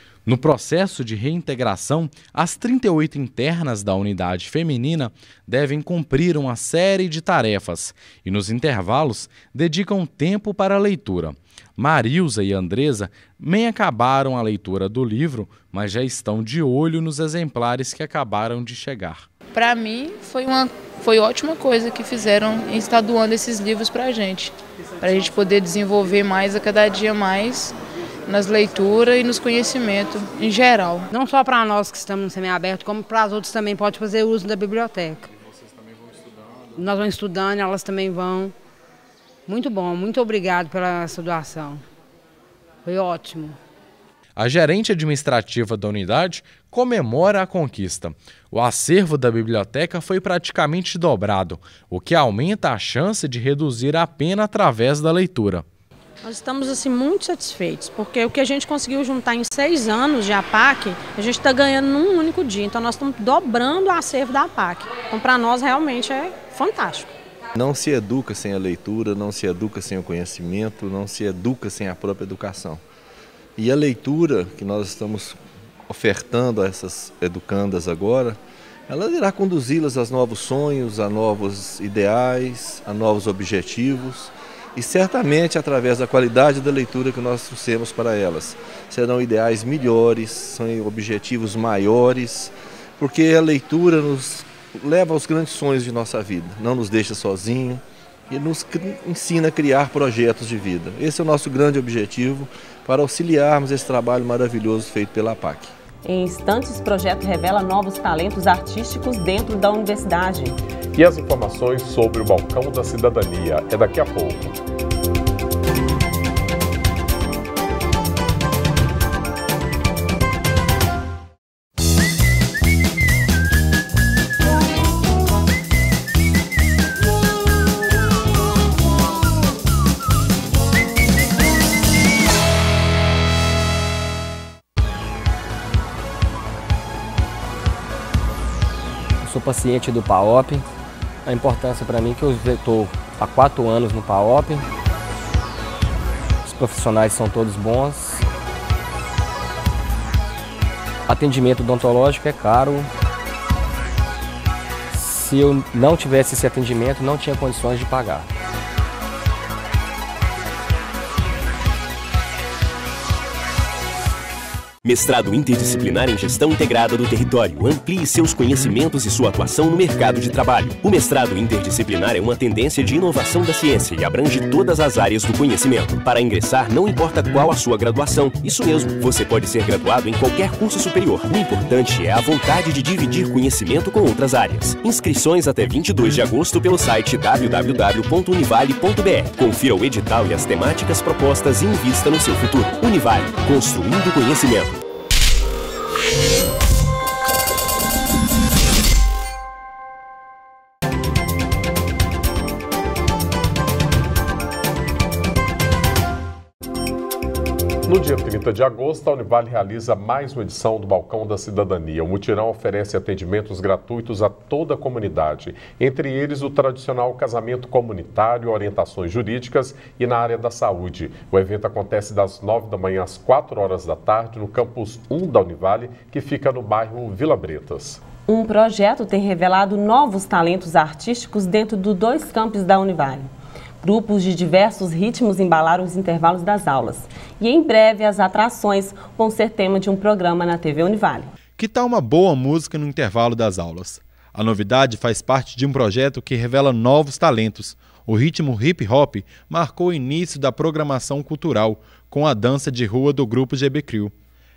No processo de reintegração, as 38 internas da unidade feminina devem cumprir uma série de tarefas e, nos intervalos, dedicam tempo para a leitura. Marilza e Andresa nem acabaram a leitura do livro, mas já estão de olho nos exemplares que acabaram de chegar. Para mim, foi uma foi ótima coisa que fizeram em estar doando esses livros para a gente, para a gente poder desenvolver mais a cada dia mais nas leituras e nos conhecimentos em geral. Não só para nós que estamos no semiaberto, como para as outras também pode fazer uso da biblioteca. Vocês também vão estudando? Nós vamos estudando, elas também vão. Muito bom, muito obrigado pela sua doação. Foi ótimo. A gerente administrativa da unidade comemora a conquista. O acervo da biblioteca foi praticamente dobrado, o que aumenta a chance de reduzir a pena através da leitura. Nós estamos assim muito satisfeitos, porque o que a gente conseguiu juntar em seis anos de APAC, a gente está ganhando num único dia. Então nós estamos dobrando o acervo da APAC. Então para nós realmente é fantástico. Não se educa sem a leitura, não se educa sem o conhecimento, não se educa sem a própria educação. E a leitura que nós estamos ofertando a essas educandas agora, ela irá conduzi-las a novos sonhos, a novos ideais, a novos objetivos e certamente através da qualidade da leitura que nós trouxemos para elas. Serão ideais melhores, são objetivos maiores, porque a leitura nos leva aos grandes sonhos de nossa vida, não nos deixa sozinho e nos ensina a criar projetos de vida. Esse é o nosso grande objetivo para auxiliarmos esse trabalho maravilhoso feito pela PAC. Em instantes, o projeto revela novos talentos artísticos dentro da universidade. E as informações sobre o Balcão da Cidadania é daqui a pouco. Sou paciente do PAOP. A importância para mim é que eu estou há quatro anos no PAOP. Os profissionais são todos bons. Atendimento odontológico é caro. Se eu não tivesse esse atendimento, não tinha condições de pagar. Mestrado interdisciplinar em Gestão Integrada do Território. Amplie seus conhecimentos e sua atuação no mercado de trabalho. O mestrado interdisciplinar é uma tendência de inovação da ciência e abrange todas as áreas do conhecimento. Para ingressar, não importa qual a sua graduação. Isso mesmo, você pode ser graduado em qualquer curso superior. O importante é a vontade de dividir conhecimento com outras áreas. Inscrições até 22 de agosto pelo site www.univale.br. Confira o edital e as temáticas propostas e invista no seu futuro. Univale, construindo conhecimento. No dia 30 de agosto, a Univale realiza mais uma edição do Balcão da Cidadania. O mutirão oferece atendimentos gratuitos a toda a comunidade, entre eles o tradicional casamento comunitário, orientações jurídicas e na área da saúde. O evento acontece das 9 da manhã às 4 horas da tarde no campus 1 da Univale, que fica no bairro Vila Bretas. Um projeto tem revelado novos talentos artísticos dentro dos dois campos da Univale. Grupos de diversos ritmos embalaram os intervalos das aulas. E em breve as atrações vão ser tema de um programa na TV Univale. Que tal uma boa música no intervalo das aulas? A novidade faz parte de um projeto que revela novos talentos. O ritmo hip hop marcou o início da programação cultural com a dança de rua do grupo GB Crew.